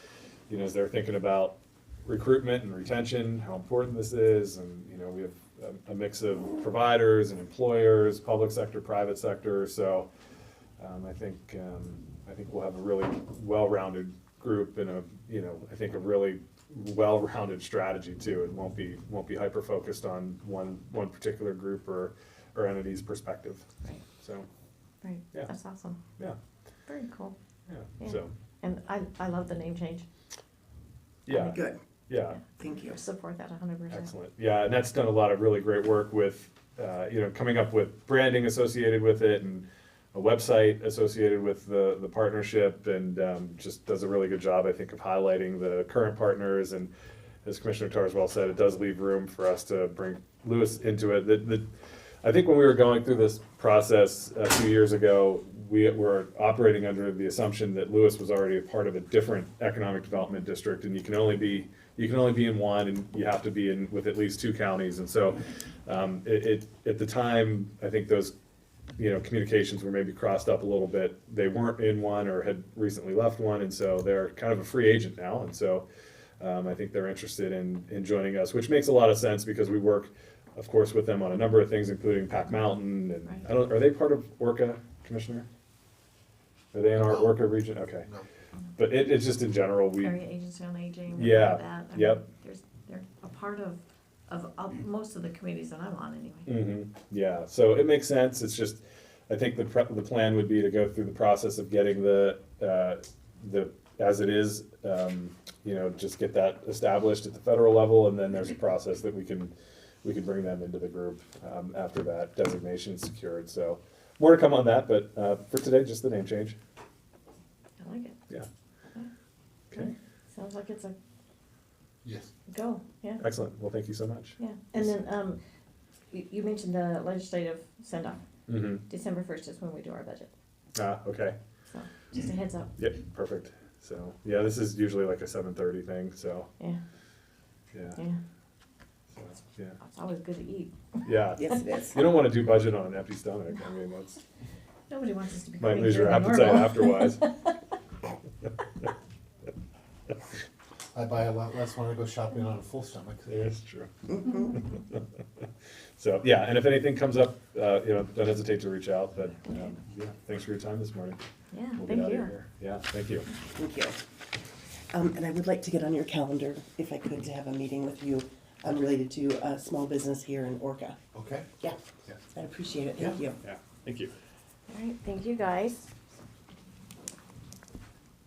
you know, as they're thinking about recruitment and retention, how important this is, and, you know, we have a, a mix of providers and employers, public sector, private sector, so, um, I think, um, I think we'll have a really well-rounded group and a, you know, I think a really well-rounded strategy too. It won't be, won't be hyper-focused on one, one particular group or, or entity's perspective, Right, so, right. Yeah. That's awesome. yeah. Very cool. Yeah, Yeah. so, And I, I love the name change. yeah, Good, yeah, thank you. Support that hundred percent. excellent. Yeah, and that's done a lot of really great work with, uh, you know, coming up with branding associated with it and a website associated with the, the partnership and um, just does a really good job, I think, of highlighting the current partners. And as Commissioner Tarswell said, it does leave room for us to bring Lewis into it. The, the, I think when we were going through this process a few years ago, we were operating under the assumption that Lewis was already a part of a different economic development district, and you can only be, you can only be in one, and you have to be in, with at least two counties, and so, um, it, it, at the time, I think those, you know, communications were maybe crossed up a little bit. They weren't in one or had recently left one, and so they're kind of a free agent now, and so, um, I think they're interested in, in joining us, which makes a lot of sense because we work, of course, with them on a number of things, including Pac Mountain and, I don't, are they part of Orca, Commissioner? Are they in our Orca region? Okay. No. But it, it's just in general, we, Area Agency on Aging. Yeah, all that. I mean, yep. There's, they're a part of, of, of most of the committees that I'm on anyway. hmm yeah, so it makes sense, it's just, I think the prep, the plan would be to go through the process of getting the, uh, the, as it is, um, you know, just get that established at the federal level, and then there's a process that we can, we can bring them into the group, um, after that designation's secured, so. More to come on that, but, uh, for today, just the name change, I like it. yeah. Okay, Sounds like it's a Yes. go, yeah, excellent, well, thank you so much. yeah. And then, um, you, you mentioned the legislative send-off. Mm-hmm, December first is when we do our budget. ah, okay. So just a heads up, Yep, perfect. So, yeah, this is usually like a seven thirty thing, so, yeah, yeah, yeah. so, yeah, It's always good to eat. yeah. Yes, it is. You don't wanna do budget on an empty stomach, I mean, that's, Nobody wants us to be. might cooking lose your here than appetite normal. afterwards. I buy a lot less when I go shopping on a full stomach. That's true. So, yeah, and if anything comes up, uh, you know, don't hesitate to reach out, but, um, yeah, thanks for your time this morning. Yeah, We'll get thank out of you. here. Yeah, thank you. Thank you. Um, and I would like to get on your calendar, if I could, to have a meeting with you, um, related to a small business here in Orca. Okay? Yeah, Yes. I appreciate it, thank you. Yeah, thank you. All right, thank you, guys.